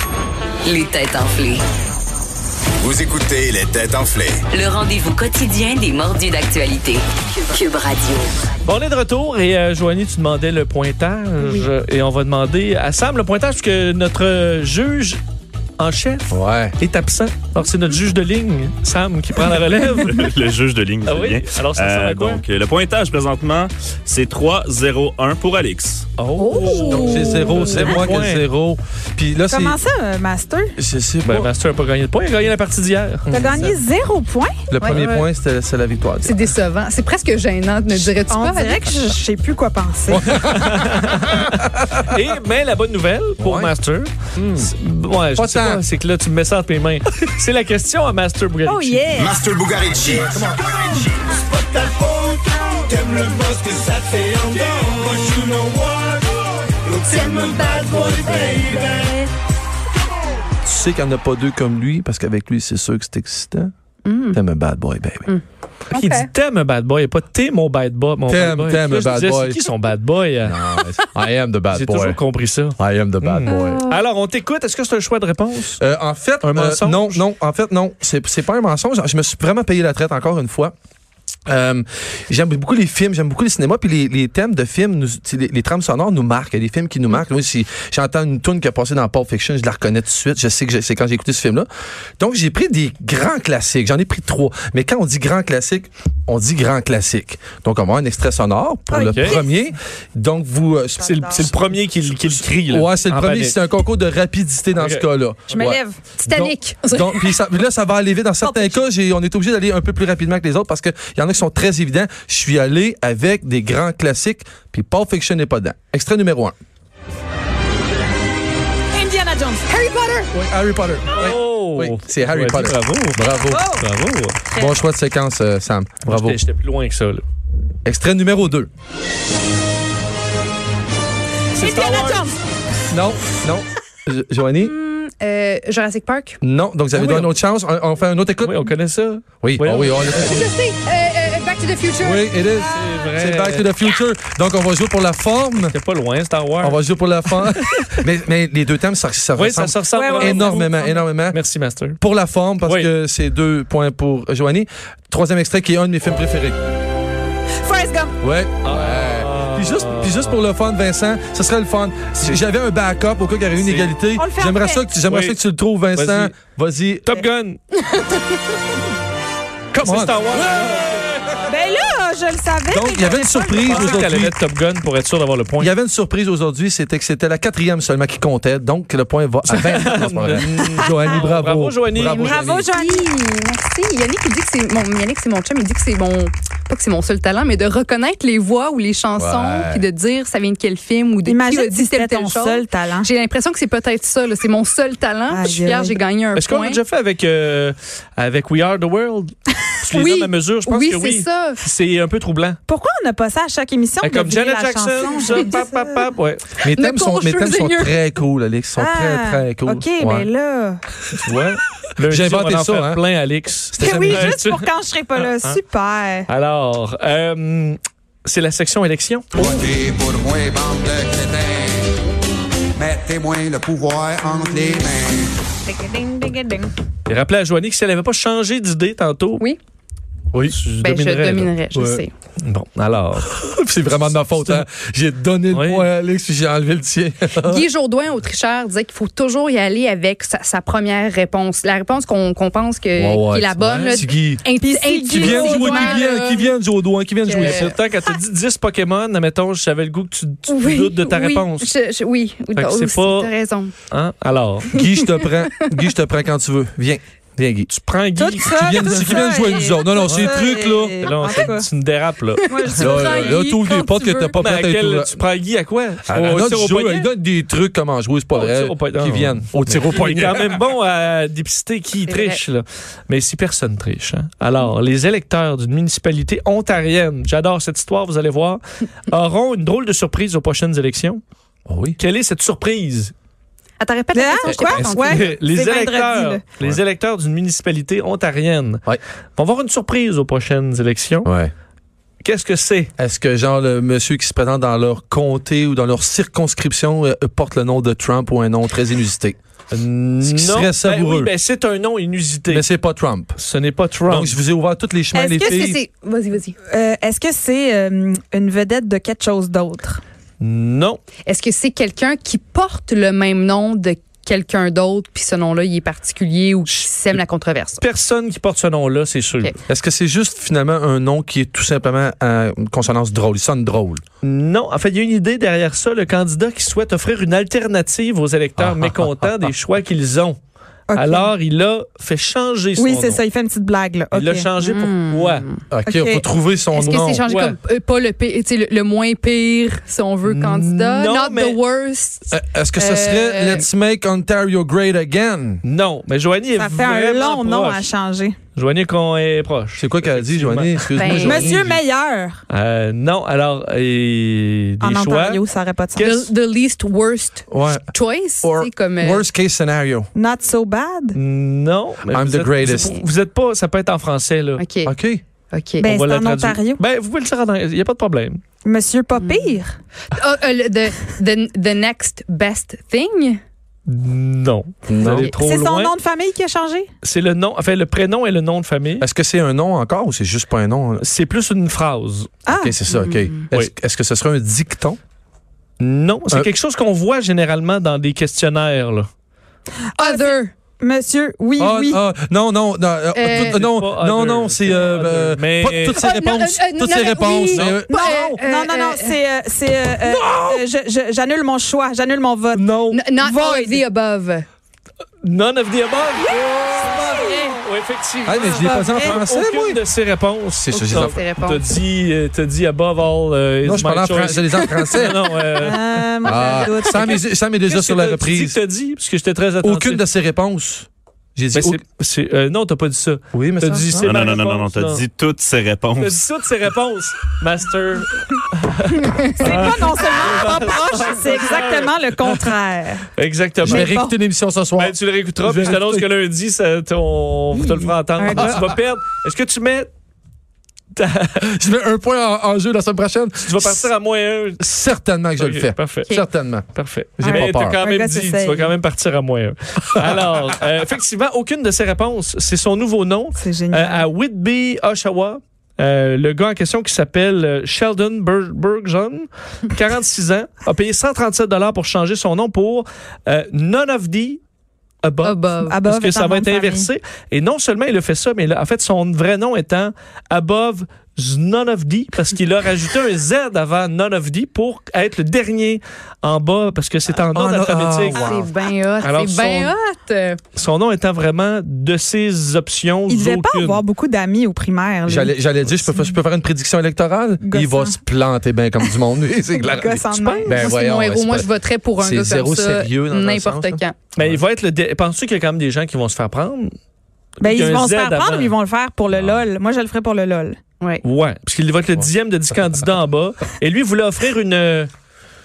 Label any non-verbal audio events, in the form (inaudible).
Les têtes enflées. Vous écoutez les têtes enflées. Le rendez-vous quotidien des mordus d'actualité. Cube Radio. Bon, on est de retour et euh, Joanie, tu demandais le pointage et on va demander à Sam le pointage parce que notre euh, juge en chef Ouais. est absent. Alors c'est notre juge de ligne, Sam, qui prend la relève. (laughs) (laughs) le juge de ligne, Ah c'est oui? bien. Alors, ça ressemble à quoi? Donc, euh, le pointage présentement, c'est 3-0-1 pour Alex. Oh! Donc c'est zéro, c'est moi qui ai Ouais. zéro. Puis là, c'est. Comment ça, euh, Master? Je sais pas. Ben, Master n'a pas gagné de points, il a gagné la partie (laughs) d'hier. T'as gagné zéro point? le premier ouais. point, c'était- c'est la victoire. C'est décevant. C'est presque gênant, ne dirais-tu On pas? dirait Alex? que je je sais plus quoi penser. Et, mais la bonne nouvelle pour Ouais. Hmm. Master, c'est- ouais, je Pas sais tant. pas, c'est que là, tu me mets ça entre mes (laughs) mains. c'est la question à Master Bugarici. Oh yeah! Master Bugarici. Tu sais qu'il n'y en a pas deux comme lui, parce qu'avec lui, c'est sûr que c'est excitant. Mm. T'aimes un bad boy, baby. Qui dit t'aimes un bad boy et pas t'es mon bad boy. mon T'aimes, bad boy. t'aimes Là, un je bad disais, boy. C'est qui son bad boy? Ah, I am the bad J'ai boy. toujours compris ça. I am the Mm. bad boy. Alors, on t'écoute. Est-ce que c'est un choix de réponse? Euh, en fait, Un euh, mensonge? non, non, en fait, non. C'est c'est pas un mensonge. Je me suis vraiment payé la traite encore une fois. Euh, j'aime beaucoup les films, j'aime beaucoup le cinéma, puis les, les thèmes de films, nous- tu sais, les, les trames sonores nous marquent, il y a des films qui nous marquent. Moi, si j'entends une tune qui a passé dans Pulp Fiction, je la reconnais tout de suite, je sais que je- c'est quand j'ai écouté ce film-là. Donc, j'ai pris des grands classiques, j'en ai pris trois. Mais quand on dit grand classique, on dit grand classique. Donc, on va avoir un extrait sonore pour Ok. le premier. Donc, vous... euh, C'est le, c'est le premier qui, le- qui le crie. Là, ouais, c'est le en premier, panique. c'est un concours de rapidité dans Ok. ce cas-là. Je me Ouais. lève. Titanic. Donc, donc, puis ça- là, ça va aller vite. Dans certains cas, j'ai- on est obligé d'aller un peu plus rapidement que les autres parce qu'il y en a qui sont très évidents. Je suis allé avec des grands classiques, puis Pulp Fiction n'est pas dedans. Extrait numéro 1. Indiana Jones. Harry Potter. Oui, Harry Potter. Oh! Oui, c'est Harry Ouais, Potter. Bravo. Oh! Bravo. Bravo. Bon choix de séquence, euh, Sam. Bravo. J'étais- J'étais plus loin que ça. là. Extrait numéro 2. Indiana Jones. Non, non. Jo- Joanie? Euh, Jurassic Park. Non. Donc, vous avez Ah oui, donné une on- autre chance. On, on fait un autre écoute? Oui, on connaît ça. Oui, Oui, ah on- oui, on l'a fait. Je sais. Euh, euh, Back to the Future. Oui, it is. vrai. C'est Back to the Future. Donc, on va jouer pour la forme. T'es pas loin, Star Wars. On va jouer pour la (laughs) forme. mais, mais les deux thèmes, ça, ça Oui, ça ressemble se ressemble. Ouais, ouais, vraiment. énormément, énormément. Merci, Master. Pour la forme, parce Oui. que c'est deux points pour euh, Joanie. Troisième extrait qui est un de mes films préférés. Forrest Gump. Ouais. Ah. Ouais. Puis juste, puis juste pour le fun, Vincent, ce serait le fun. Si j'avais un backup au cas qu'il y aurait une C'est- égalité, On le fait j'aimerais après. ça, que tu- j'aimerais Oui. ça que tu le trouves, Vincent. Vas-y. Top Gun. Come C'est on. Star Wars. Ben là, je le savais. Donc, mais il y avait une surprise Je pensais que t'allais aujourd'hui. mettre Top Gun pour être sûr d'avoir le point. Il y avait une surprise aujourd'hui, c'était que c'était la quatrième seulement qui comptait, donc le point va à 20. Non, (laughs) c'est pas vrai. Mmh, Joanie, bravo. Bravo, Joanie. Bravo, Joanie. Oui, merci. Yannick, il dit que c'est mon, Yannick, c'est mon chum, il dit que c'est mon, pas que c'est mon seul talent, mais de reconnaître les voix ou les chansons, Ouais. puis de dire ça vient de quel film ou de qui a Imagine dit si telle c'était ou telle ton chose. seul talent. J'ai l'impression que c'est peut-être ça, là. c'est mon seul talent. puis je suis Aïe, fière, aïe. j'ai gagné un Est-ce qu'on point. l'a déjà fait avec, euh, avec We Are the World? Parce que les (laughs) Oui. hommes à mesure, je pense oui, que c'est oui. ça. C'est un peu troublant. Pourquoi on n'a pas ça à chaque émission? Comme deviner Janet la Jackson, chanson? ça, pap, pap, pap, ouais. Mes thèmes, sont, mes conjure thèmes sont Seigneur. très cool, Alex. Ils sont Ah, très, très cool. OK, mais Ouais. là. Tu vois? Lundi, J'ai inventé on va en ça, faire hein. plein, Alex. Eh Ben oui, Euh, juste tu- pour quand je serai pas là. Ah, ah. Super. Alors, euh, c'est la section élection. Votez pour moi, bande de crétins. Mettez-moi le pouvoir entre les mains. Ding, ding, ding, ding. Et rappelez à Joanie que si elle n'avait pas changé d'idée tantôt, Oui. oui. tu Ben, dominerais. je là. dominerais, je Ouais. sais. Bon, alors, C'est vraiment de ma faute. hein. J'ai donné le Oui. point à Alex puis j'ai enlevé le tien. Guy Jourdouin, au tricheur, disait qu'il faut toujours y aller avec sa, sa première réponse. La réponse qu'on qu'on pense que, qui est la bonne. là. C'est Guy. Un petit- Puis un si petit Qui vient de jouer, Jourdouin, qui vient, là. Euh, qui vient de jouer au doigt, qui vient de Que- jouer. c'est le temps quand tu dis 10 Pokémon, admettons, j'avais le goût que tu, tu doutes de ta oui, réponse. je- je- oui, que c'est aussi, pas- t'as raison. Hein? Alors, Guy, je te prends. Guy, je te prends quand tu veux. Viens. Viens, Guy. tu prends Guy. Tout ça. viens- tout qui ça, vient de jouer avec et- nous autres. Non, non, tout ces ça, trucs-là. et- Là, on En fait- tout cas, tu me dérapes, là. moi, je- Là, là, prends là, Guy t'ouvres des quand portes tu que t'as veux. pas Mais à prêtes à quel- t'ouvrir. tu prends Guy à quoi? Ah, Au notre tir au jeu, poignet? il donne des trucs comment jouer, c'est pas Au vrai. tir au poignet. Qui viennent Ah, au tir au Il est poignet. quand même bon à dépister qui C'est vrai. triche. Là. Mais si personne triche. hein. Alors, les électeurs d'une municipalité ontarienne, j'adore cette histoire, vous allez (laughs) voir, auront une drôle de surprise aux prochaines élections. Ah oui. Quelle est cette surprise? Attends, répète Hein? la question, je t'ai Quoi? Ah, pas entendu. Ouais. (laughs) les c'est vendredi, électeurs, là. les électeurs d'une municipalité ontarienne Ouais. vont avoir une surprise aux prochaines élections. Ouais. Qu'est-ce que c'est? Est-ce que, genre, le monsieur qui se euh, présente dans leur comté ou dans leur circonscription euh, porte le nom de Trump ou un nom très inusité? Ce qui Non, serait ben oui, savoureux. ben c'est un nom inusité. Mais c'est pas Trump. ce n'est pas Trump. Donc, je vous ai ouvert tous les chemins, Est-ce les que Qu'est-ce que filles. c'est? Vas-y, vas-y. Euh, Est-ce que c'est euh, une vedette de quelque chose d'autre? Non. Est-ce que c'est quelqu'un qui porte le même nom de quelqu'un d'autre, puis ce nom-là, il est particulier ou qui sème la controverse? Personne qui porte ce nom-là, c'est sûr. Ok. Est-ce que c'est juste finalement un nom qui est tout simplement euh, une consonance drôle? Il sonne drôle. Non. En fait, il y a une idée derrière ça. Le candidat qui souhaite offrir une alternative aux (laughs) électeurs mécontents des choix qu'ils ont. Ok. Alors, il a fait changer son oui, c'est nom. ça. Il fait une petite blague. Là. Il l'a Ok. changé pourquoi? OK, Ok. on peut trouver son Est-ce que nom. c'est changé ouais. comme euh, pas le pire, tu sais, le, le moins pire, si on veut, candidat? Non, Not mais- the worst. Euh, Est-ce que ce Euh, serait Let's Make Ontario Great Again? Non. Mais Joanie est Ça fait un vraiment long nom à proche. changer. Joanie qu'on est proche. C'est quoi qu'elle a dit, Joanie? Excuse-moi. Ben, Joanie. Monsieur Meilleur. Euh, non. Alors, et En des choix. Ontario, ça n'aurait pas de sens. Qu'est-ce- The, the least worst Ouais. choice. Or c'est comme, euh, worst case scenario. Not so bad. Non. mais I'm vous the êtes- greatest. Vous êtes, vous êtes pas, ça peut être en français, là. OK. OK. OK. Ben, va c'est la en traduire. Ontario. Ben, vous pouvez le dire en anglais. Il n'y a pas de problème. Monsieur Hmm. pas pire. Ah, euh, le- the, the, the next best thing. Non. Vous Non. allez trop C'est son loin. nom de famille qui a changé? C'est le nom. Enfin, le prénom et le nom de famille. Est-ce que c'est un nom encore ou c'est juste pas un nom? OK, C'est plus une phrase. Ah, c'est ça, OK. Mm-hmm. Est-ce Oui. est-ce que ce serait un dicton? Non, c'est Euh, quelque chose qu'on voit généralement dans des questionnaires. Là. ah, Other. monsieur, oui, Ah, oui. ah, non, non, non, euh, Euh, tout- non, C'est pas non, other, non, c'est c'est euh, pas euh, other, mais- pas toutes ces Ah, non, réponses. euh, euh, toutes non, ces mais réponses. oui. euh, Pas, non, euh, non, non, non, euh, c'est, euh, c'est, euh, euh, euh, je- je- j'annule mon choix, j'annule mon vote. Non. N- Not all Void. of the above. None of the above. Oh, Oui, effectivement. Ah, mais je l'ai pas dit en Eh, Ah, français, Aucune moi. de ces réponses. C'est ça, j'ai T'as- dit en français. T'as dit, euh, t'as dit above all. euh, is Non, je my parlais en choice. français. Je les ai en français. (laughs) Non, non. (laughs) euh, Euh, moi, Ah, j'en doute. Sam est- Sam est déjà qu'est-ce sur que la t'as- reprise. Tu dit, parce que j'étais très attentif. Aucune de ces réponses. J'ai dit. Mais c'est- c'est- euh, non, t'as pas dit ça. au- Oui, mais t'as ça- dit Ah. c'est- Non, ma non, non, non, non, non, réponse, t'as non. dit toutes ces T'as dit réponses. ça de ces réponses, Master. C'est pas non seulement (laughs) pas proche, c'est exactement le contraire. Exactement. Je vais Mais bon. réécouter l'émission ce soir. Ben, tu le réécouteras, Je vais puis je t'annonce que lundi, ça, t- on on te le fera entendre. Un gars. Tu vas perdre. Est-ce que tu mets. Je mets un point en, en jeu la semaine prochaine. Tu vas partir à moins un. Certainement que je Ok, Ah le fais. Parfait. Certainement. Parfait. J'ai Mais Ah, pas t'as peur. quand Un même gars dit, tu s'essaye. vas quand même partir à moins un. (laughs) Alors, euh, effectivement, aucune de ces réponses, c'est son nouveau nom. C'est Euh, génial. à Whitby, Oshawa. euh, le gars en question qui s'appelle euh, Sheldon Ber- Bergson, 46 ans, a payé 137 pour changer son nom pour euh, None of the Above. Above. Above Parce que est un ça nom va être de famille. inversé. Et non seulement il a fait ça, mais il a- en fait, son vrai nom étant Above None of D, parce qu'il (laughs) a rajouté un Z avant None of D pour être le dernier en bas, parce que c'est en Ah, ordre non, ah, alphabétique. wow. C'est bien hot. Alors, C'est bien hot. Son nom étant vraiment de ses options. Il devait pas aucune. avoir beaucoup d'amis au primaire. lui. J'allais j'allais dire, je peux, je peux faire une prédiction électorale? Il Gossant. va se planter bien comme du monde. lui, c'est clair. Gossant de même. Ben Moi, c'est voyons, mon ouais, héros. c'est Moi, pas- je voterais pour un c'est gars zéro comme ça sérieux dans un n'importe sens, là. quand. Mais il va être le. dé- Penses-tu qu'il y a quand même des gens qui vont se faire prendre? Ben, Il y a ils un vont Z se faire prendre avant. ou ils vont le faire pour le LOL. Moi, je le ferai pour le LOL. Ouais. Ouais. Parce qu'il va être le dixième de dix candidats en bas. Et lui, voulait offrir une. euh,